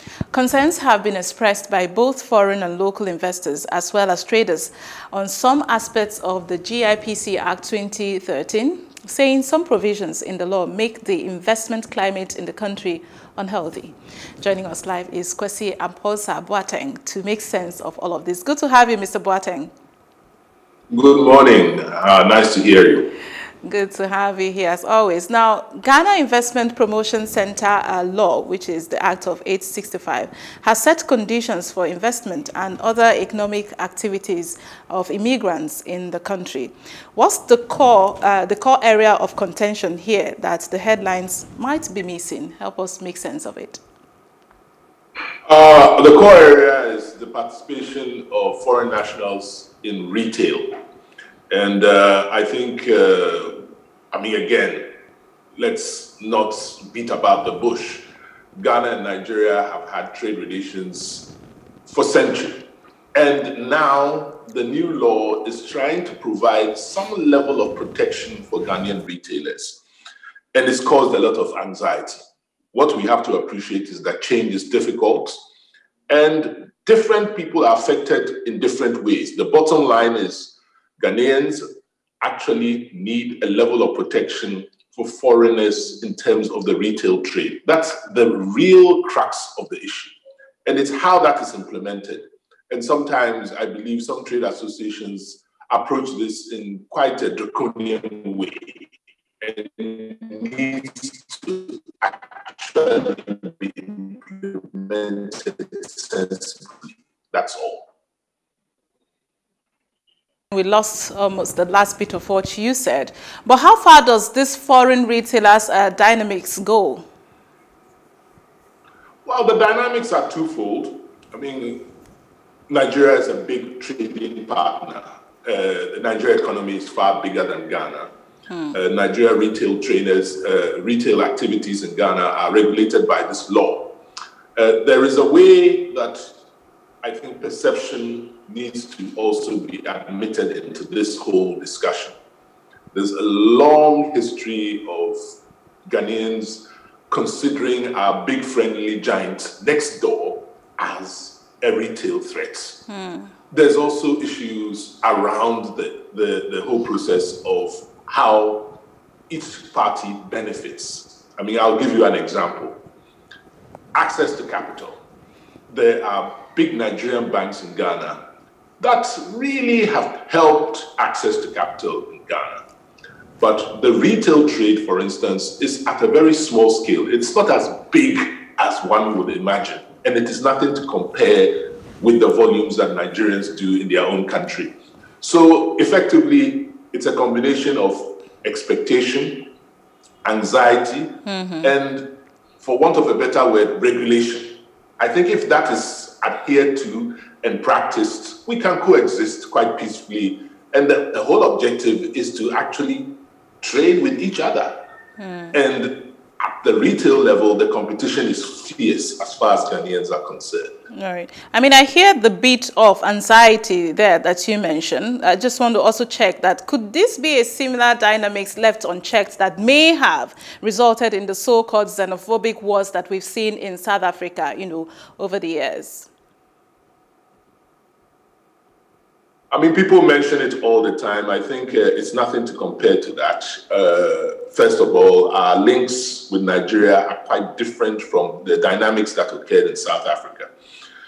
Concerns have been expressed by both foreign and local investors as well as traders on some aspects of the GIPC Act 2013 saying some provisions in the law make the investment climate in the country unhealthy. Joining us live is Kwasi Amponsah Boateng to make sense of all of this. Good to have you, Mr. Boateng. Good morning. Uh, nice to hear you. Good to have you here as always. Now, Ghana Investment Promotion Center uh, law, which is the Act of 865, has set conditions for investment and other economic activities of immigrants in the country. What's the core, uh, the core area of contention here that the headlines might be missing? Help us make sense of it. Uh, the core area is the participation of foreign nationals in retail and uh, I think, uh, I mean, again, let's not beat about the bush. Ghana and Nigeria have had trade relations for centuries. And now the new law is trying to provide some level of protection for Ghanaian retailers. And it's caused a lot of anxiety. What we have to appreciate is that change is difficult and different people are affected in different ways. The bottom line is Ghanaians actually need a level of protection for foreigners in terms of the retail trade. That's the real crux of the issue. And it's how that is implemented. And sometimes I believe some trade associations approach this in quite a draconian way. And needs to actually be implemented sensibly. That's all. We lost almost the last bit of what you said. But how far does this foreign retailers uh, dynamics go? Well, the dynamics are twofold. I mean, Nigeria is a big trading partner. Uh, the Nigeria economy is far bigger than Ghana. Hmm. Uh, Nigeria retail traders, uh, retail activities in Ghana are regulated by this law. Uh, there is a way that I think perception needs to also be admitted into this whole discussion. There's a long history of Ghanaians considering our big friendly giant next door as a retail threat. Hmm. There's also issues around the, the, the whole process of how each party benefits. I mean, I'll give you an example. Access to capital. There are big Nigerian banks in Ghana that really have helped access to capital in Ghana. But the retail trade, for instance, is at a very small scale. It's not as big as one would imagine, and it is nothing to compare with the volumes that Nigerians do in their own country. So effectively, it's a combination of expectation, anxiety, mm-hmm. and for want of a better word, regulation. I think if that is adhered to and practiced, we can coexist quite peacefully. And the, the whole objective is to actually trade with each other. Mm. And at the retail level, the competition is fierce as far as Ghanaians are concerned. All right. I mean, I hear the bit of anxiety there that you mentioned. I just want to also check that could this be a similar dynamics left unchecked that may have resulted in the so-called xenophobic wars that we've seen in South Africa, you know, over the years? I mean, people mention it all the time. I think uh, it's nothing to compare to that. Uh, first of all, our links with Nigeria are quite different from the dynamics that occurred in South Africa.